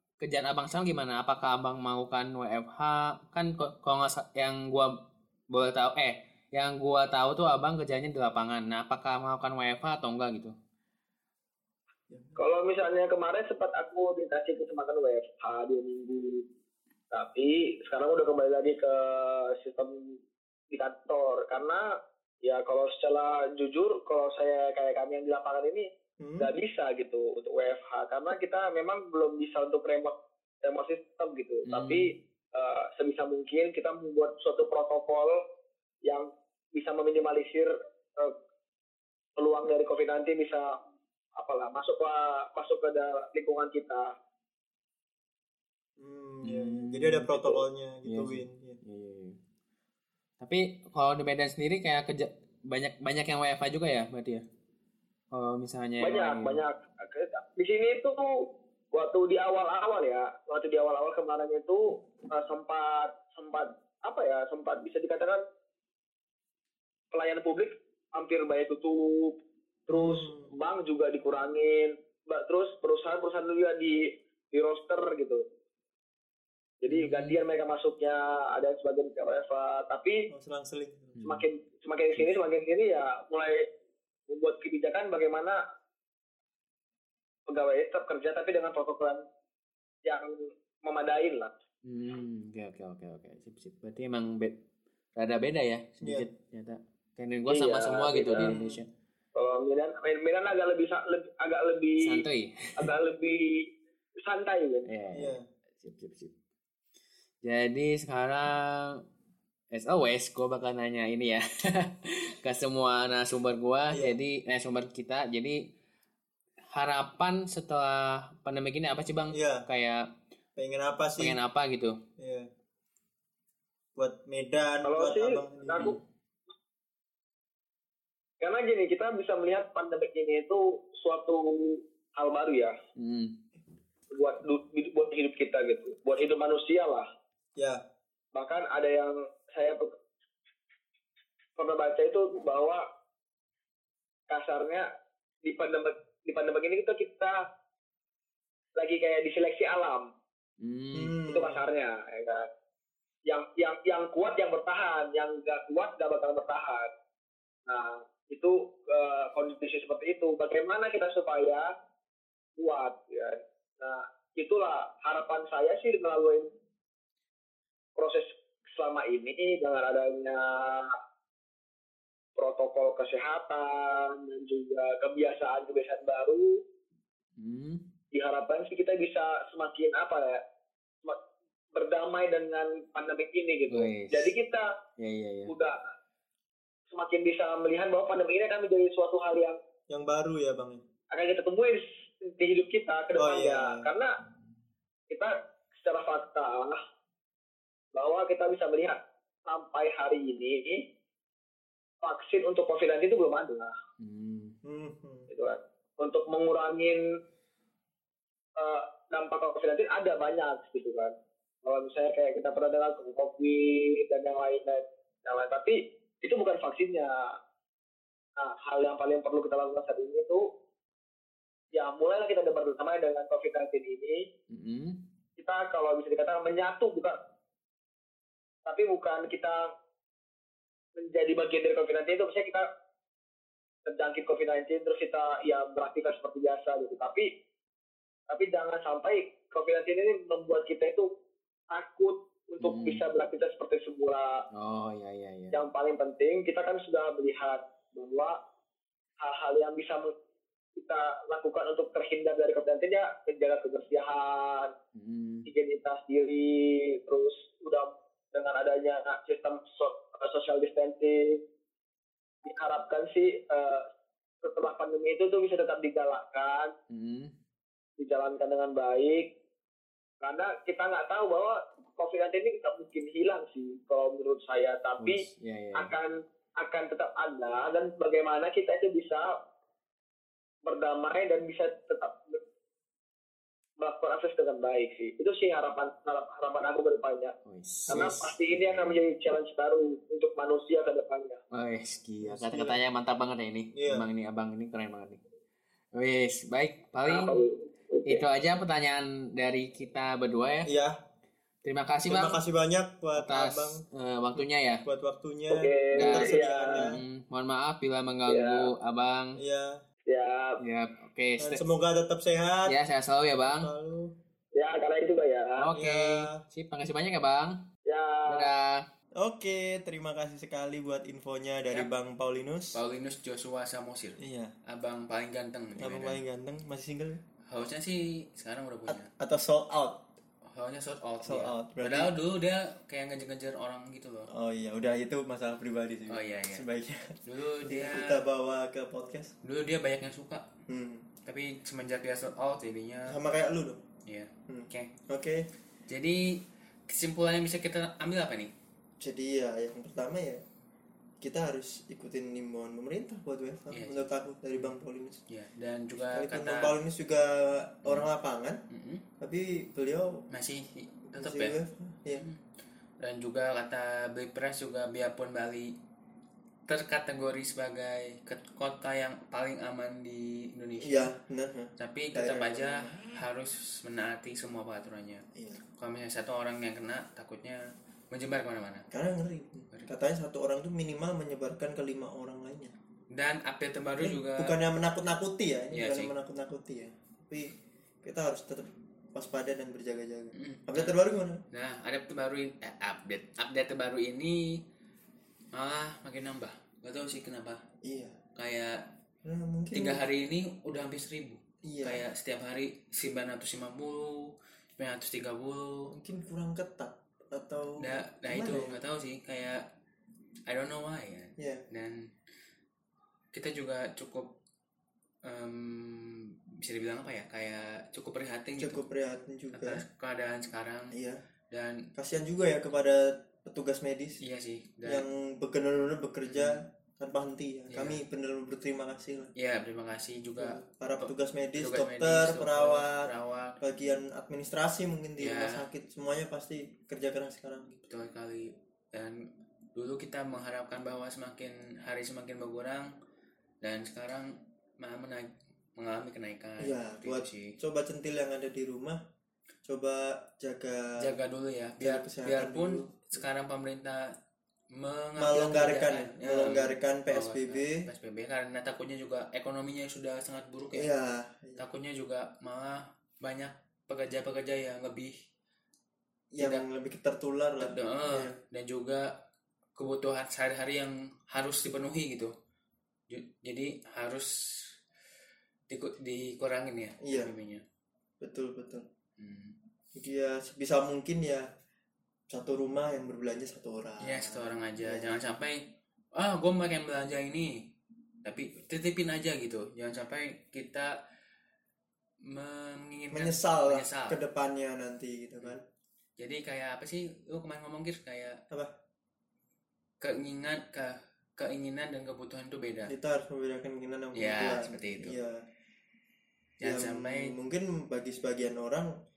kerjaan abang sekarang gimana? Apakah abang mau kan WFH? Kan ko- kalau nggak sa- yang gua boleh tahu eh yang gua tahu tuh abang kerjanya di lapangan. Nah, apakah mau kan WFH atau enggak gitu? kalau misalnya kemarin sempat aku dikasih kesempatan WFH dua minggu tapi sekarang udah kembali lagi ke sistem di kantor karena ya kalau secara jujur kalau saya kayak kami yang di lapangan ini Hmm? nggak bisa gitu untuk WFH karena kita memang belum bisa untuk remote remote system gitu Hmm. tapi eh, sebisa mungkin kita membuat suatu protokol yang bisa meminimalisir eh, peluang dari COVID-19 bisa apalah masuk ke masuk ke dalam lingkungan kita Hmm, iya, iya. jadi ada protokolnya gitu Iya sih. Win Iya. Iya, iya, iya. Tapi kalau di Medan sendiri kayak kerja banyak banyak yang WFH juga ya berarti ya. Kalau misalnya banyak yang lain. banyak di sini itu waktu di awal-awal ya waktu di awal-awal kemarin itu eh, sempat sempat apa ya sempat bisa dikatakan pelayanan publik hampir banyak tutup terus Hmm. bank juga dikurangin ba- terus perusahaan-perusahaan juga di di roster gitu jadi Hmm. gantian mereka masuknya ada yang sebagian ke WFA tapi Oh, selang-seling Hmm. semakin semakin sini semakin sini ya mulai membuat kebijakan bagaimana pegawai tetap kerja tapi dengan protokol yang- yang memadai lah. Hmm, oke oke oke oke. Sip sip. Berarti emang be rada beda ya sedikit ternyata. Karena gue sama Iya, semua gitu di beda. Indonesia. Kalau Medan Medan agak lebih sa- leb- agak lebih Santuy. agak lebih santai kan. Iya. iya Sip sip sip. Jadi sekarang as always gue bakal nanya ini ya ke semua narasumber gue. Iya. Jadi narasumber kita. Jadi harapan setelah pandemi ini apa sih bang? iya Kayak pengen apa sih pengen apa gitu? Iya. buat Medan Kalau buat sih, abang sendiri. aku Karena gini kita bisa melihat pandemi ini itu suatu hal baru ya Hmm. buat du- buat hidup kita gitu, buat hidup manusia lah. ya bahkan ada yang saya pe- pernah baca itu bahwa kasarnya di pandemi di pandemi ini kita kita lagi kayak diseleksi alam Hmm. Hmm. itu kasarnya ya kan yang yang yang kuat yang bertahan yang gak kuat gak bakal bertahan nah itu eh, kondisi seperti itu bagaimana kita supaya kuat ya nah itulah harapan saya sih melalui proses selama ini dengan adanya protokol kesehatan dan juga kebiasaan-kebiasaan baru Hmm. diharapkan sih kita bisa semakin apa ya sem- berdamai dengan pandemi ini gitu. Wes. Jadi kita Ya ya Iya. ya. udah semakin bisa melihat bahwa pandemi ini akan menjadi suatu hal yang yang baru ya bang akan kita temui di hidup kita ke Oh, depannya iya. karena kita secara fakta bahwa kita bisa melihat sampai hari ini vaksin untuk COVID-19 itu belum ada. Hmm. Hmm, hmm. gitu kan. Untuk mengurangi eh, dampak COVID-19 ada banyak gitu kan. Kalau misalnya kayak kita pernah dengar COVID dan yang lain dan yang lain. Tapi itu bukan vaksinnya. Nah, hal yang paling perlu kita lakukan saat ini itu ya mulailah kita debat bersama dengan COVID-19 ini. Mm-mm. Kita kalau bisa dikatakan menyatu bukan tapi bukan kita menjadi bagian dari COVID-19 itu maksudnya kita terjangkit COVID-19 terus kita ya beraktivitas seperti biasa gitu. Tapi tapi jangan sampai COVID-19 ini membuat kita itu takut untuk Hmm. bisa beraktivitas seperti semula. Oh iya iya iya. Yang paling penting kita kan sudah melihat bahwa hal-hal yang bisa men- kita lakukan untuk terhindar dari COVID-19 ya menjaga kebersihan, Mm. higienitas diri, terus udah dengan adanya sistem so- eh, social distancing diharapkan sih eh, setelah pandemi itu tuh bisa tetap digalakkan Mm. dijalankan dengan baik karena kita nggak tahu bahwa COVID-19 ini nggak mungkin hilang sih kalau menurut saya tapi Wis, iya, iya. akan akan tetap ada dan bagaimana kita itu bisa berdamai dan bisa tetap be- melakukan akses dengan baik sih itu sih harapan harap- harapan aku kedepannya Wis. karena pasti ini akan menjadi challenge baru untuk manusia kedepannya Wes, gila. Kata-katanya mantap banget ya ini. Iya. Abang ini, abang ini keren banget nih. Wes, baik. Paling Nah, Apa, Wi? Oke. itu aja pertanyaan dari kita berdua ya. Iya, Terima kasih terima Bang kasih banyak buat atas Abang eh, waktunya ya. buat waktunya, Oke, dan iya. Nah, ketersediaannya. Mm, mohon maaf bila mengganggu Abang. Iya, ya Ya, oke. dan stay- semoga tetap sehat Ya, saya selalu ya, Bang. selalu. ya karena itu Pak, ya Oke. Ya. Sip, makasih banyak ya, Bang. ya Iya. Dadah. Oke, terima kasih sekali buat infonya dari Yap. Iya. Bang Paulinus. Paulinus Joshua Samosir Iya, abang paling ganteng Iya, di abang Medan paling ganteng, masih single harusnya sih sekarang udah punya atau sold out? harusnya sold out Sold dia. out, berarti- Iya. padahal dulu dia kayak ngejar-ngejar orang gitu loh Oh iya, udah itu masalah pribadi sih. Oh, iya, iya. Sebaiknya dulu dia kita bawa ke podcast. dulu dia banyak yang suka Hmm. tapi semenjak dia sold out jadinya Sama kayak lu dong. ya Hmm. oke Oke. jadi kesimpulan yang bisa kita ambil apa nih Jadi ya yang pertama ya kita harus ikutin imbauan pemerintah buat WFH Iya. menurut aku dari Bang Paulinus. ya dan juga Kali Bang kata Paulinus juga orang lapangan, Mm-mm. tapi beliau masih tetap masih ya WFH. Iya. dan juga kata Bipres juga biarpun Bali terkategori sebagai ke- kota yang paling aman di Iya, Indonesia benar. ha. tapi Daerah tetap yang aja harus menaati semua peraturannya Iya. kalau misalnya satu orang yang kena takutnya menyebar kemana-mana Karena ngeri. Katanya satu orang tuh minimal menyebarkan ke lima orang lainnya. dan update terbaru Ini juga Eh, bukan yang menakut-nakuti ya, ini Iya bukan sih. yang menakut-nakuti ya. Tapi kita harus tetap waspada dan berjaga-jaga. Mm. Update terbaru gimana? nah update terbaru in- eh, update update terbaru ini malah makin nambah gak tau sih kenapa Iya. kayak Nah, mungkin tiga hari ini udah hampir seribu Iya. kayak setiap hari 950 930 mungkin kurang ketat atau nah, nah Gimana itu ya? nggak tahu sih kayak I don't know why ya Iya. dan kita juga cukup em, bisa dibilang apa ya kayak cukup prihatin cukup prihatin gitu juga. atas keadaan sekarang Iya. dan Kasihan juga ya kepada petugas medis iya sih dan yang benar-benar bekerja tanpa henti ya. Iya. Kami benar-benar berterima kasih lah. ya terima kasih juga Para petugas medis, petugas dokter, medis, dokter, perawat, perawat bagian administrasi mungkin di Iya. rumah sakit semuanya pasti kerja keras sekarang gitu. betul sekali dan dulu kita mengharapkan bahwa semakin hari semakin berkurang dan sekarang malah menaik, mengalami kenaikan Iya, Seperti itu buat sih. coba centil yang ada di rumah, coba jaga, jaga dulu ya biar kesehatan biarpun dulu. sekarang pemerintah mengambil melonggarkan, kebijakan, ya, melonggarkan PSBB. melonggarkan PSBB karena takutnya juga ekonominya sudah sangat buruk ya Iya, takutnya juga malah banyak pekerja-pekerja yang lebih yang Tidak- lebih tertular lah. Ada, eh, Iya. dan juga kebutuhan sehari-hari yang harus dipenuhi gitu Ju- jadi harus diku- dikurangin ya Iya. PSBB-nya. Betul, betul. Hmm. Jadi ya sebisa mungkin ya satu rumah yang berbelanja satu orang. ya satu orang aja Iya. jangan sampai ah gue mau yang belanja ini tapi titipin aja gitu jangan sampai kita me- menginginkan menyesal lah menyesal. ke depannya nanti gitu kan. jadi kayak apa sih lu kemarin ngomong gitu kayak Apa? keinginan ke- keinginan dan kebutuhan itu beda Kita harus membedakan keinginan yang Ya, Iya. seperti itu. Iya. jangan Ya, sampai mungkin bagi sebagian orang